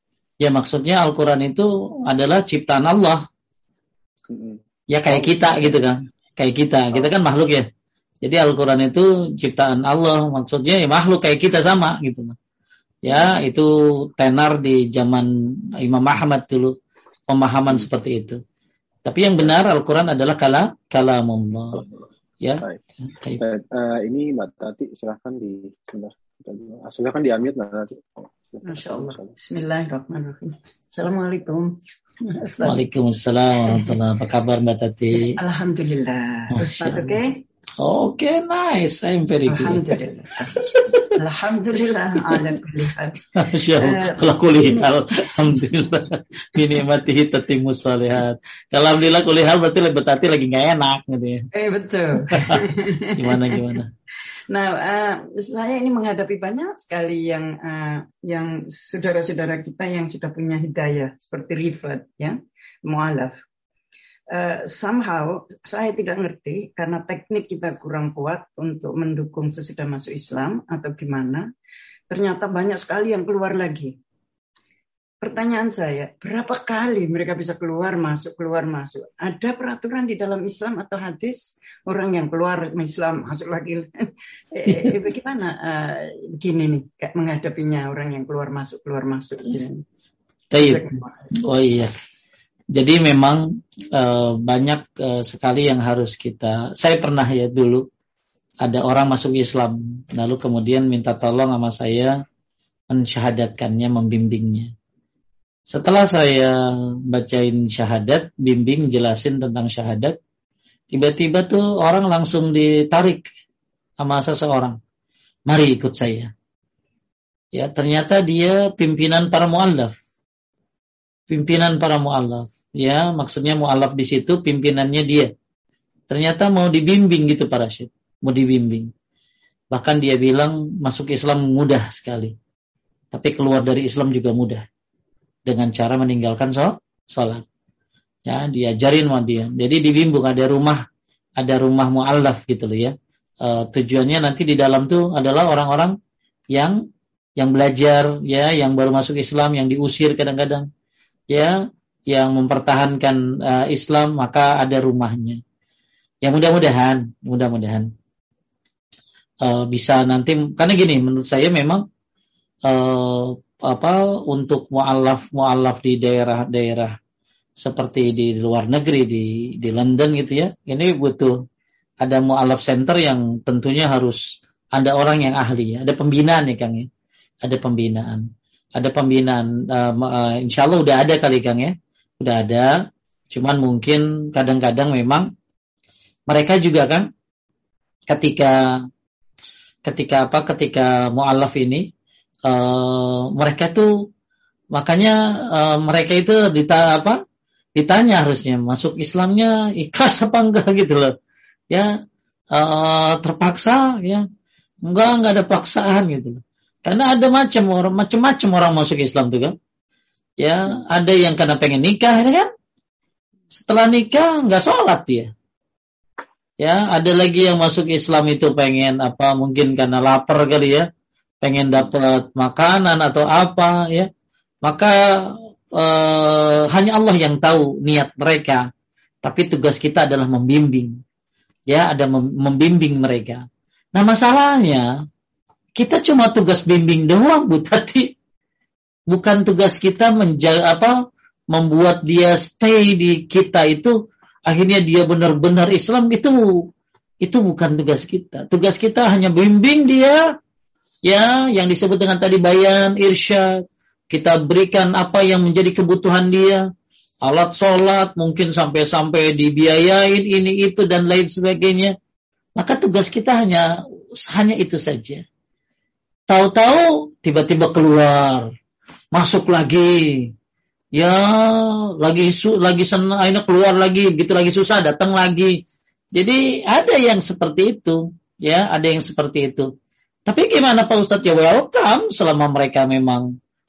Ya maksudnya Al-Quran itu adalah ciptaan Allah. Ya kayak kita gitu kan. Kayak kita. Kita kan makhluk ya. Jadi Al-Quran itu ciptaan Allah. Maksudnya ya makhluk kayak kita sama gitu. Ya itu tenar di zaman Imam Ahmad dulu. Pemahaman seperti itu. Tapi yang benar Al-Quran adalah kala kalamullah. Ya. Baik. Uh, ini Mbak Tati silahkan di silahkan diambil Mbak Tati. Masya Allah. Bismillahirrahmanirrahim. Assalamualaikum. Waalaikumsalam Apa kabar Mbak Tati? Alhamdulillah. Ustaz oke? Okay? Oke, okay, nice. I'm very good. Alhamdulillah. Alhamdulillah ala kulli hal. Ala kulli hal. Alhamdulillah. Binikmatihi tatimu salihat. Kalau alhamdulillah kulli hal berarti Tati lagi nggak enak gitu ya. Eh betul. gimana gimana? Nah, uh, saya ini menghadapi banyak sekali yang uh, yang saudara-saudara kita yang sudah punya hidayah seperti Rifat, ya, mualaf. Uh, somehow saya tidak ngerti karena teknik kita kurang kuat untuk mendukung sesudah masuk Islam atau gimana. Ternyata banyak sekali yang keluar lagi. Pertanyaan saya, berapa kali mereka bisa keluar masuk keluar masuk? Ada peraturan di dalam Islam atau hadis orang yang keluar Islam masuk lagi? eh, eh, bagaimana uh, gini nih kayak menghadapinya orang yang keluar masuk keluar masuk? Gitu. Oh iya. Jadi memang uh, banyak uh, sekali yang harus kita. Saya pernah ya dulu ada orang masuk Islam, lalu kemudian minta tolong sama saya mensyahadatkannya, membimbingnya setelah saya bacain syahadat, bimbing jelasin tentang syahadat, tiba-tiba tuh orang langsung ditarik sama seseorang. Mari ikut saya. Ya, ternyata dia pimpinan para muallaf. Pimpinan para muallaf. Ya, maksudnya muallaf di situ pimpinannya dia. Ternyata mau dibimbing gitu para syekh. Mau dibimbing. Bahkan dia bilang masuk Islam mudah sekali. Tapi keluar dari Islam juga mudah. Dengan cara meninggalkan sholat. Ya, diajarin sama dia. Jadi dibimbing ada rumah, ada rumah mu'allaf gitu loh ya. E, tujuannya nanti di dalam tuh adalah orang-orang yang yang belajar ya, yang baru masuk Islam, yang diusir kadang-kadang ya, yang mempertahankan uh, Islam maka ada rumahnya. Ya mudah-mudahan, mudah-mudahan uh, bisa nanti karena gini menurut saya memang uh, apa untuk mualaf mualaf di daerah-daerah seperti di luar negeri di di London gitu ya ini butuh ada mualaf center yang tentunya harus ada orang yang ahli. Ada pembinaan ya Kang ya. Ada pembinaan ada pembinaan uh, uh, insya Allah udah ada kali Kang ya. Udah ada. Cuman mungkin kadang-kadang memang mereka juga kan ketika ketika apa ketika mualaf ini uh, mereka tuh makanya uh, mereka itu dita apa ditanya harusnya masuk Islamnya ikhlas apa enggak? Gitu loh. Ya uh, terpaksa ya. Enggak enggak ada paksaan gitu loh karena ada macam orang macam-macam orang masuk Islam tuh kan ya ada yang karena pengen nikah ya kan setelah nikah nggak sholat dia Ya, ada lagi yang masuk Islam itu pengen apa? Mungkin karena lapar kali ya, pengen dapat makanan atau apa ya. Maka eh, hanya Allah yang tahu niat mereka. Tapi tugas kita adalah membimbing. Ya, ada membimbing mereka. Nah, masalahnya kita cuma tugas bimbing doang, Bu Tati. Bukan tugas kita menjaga apa? membuat dia stay di kita itu akhirnya dia benar-benar Islam itu itu bukan tugas kita. Tugas kita hanya bimbing dia ya yang disebut dengan tadi bayan irsyad. Kita berikan apa yang menjadi kebutuhan dia. Alat sholat mungkin sampai-sampai dibiayain ini itu dan lain sebagainya. Maka tugas kita hanya hanya itu saja. Tahu-tahu tiba-tiba keluar, masuk lagi, ya lagi su, lagi senang akhirnya keluar lagi. Gitu lagi susah datang lagi. Jadi ada yang seperti itu. Ya ada yang seperti itu. Tapi gimana Pak Ustadz? Ya welcome. Selama mereka memang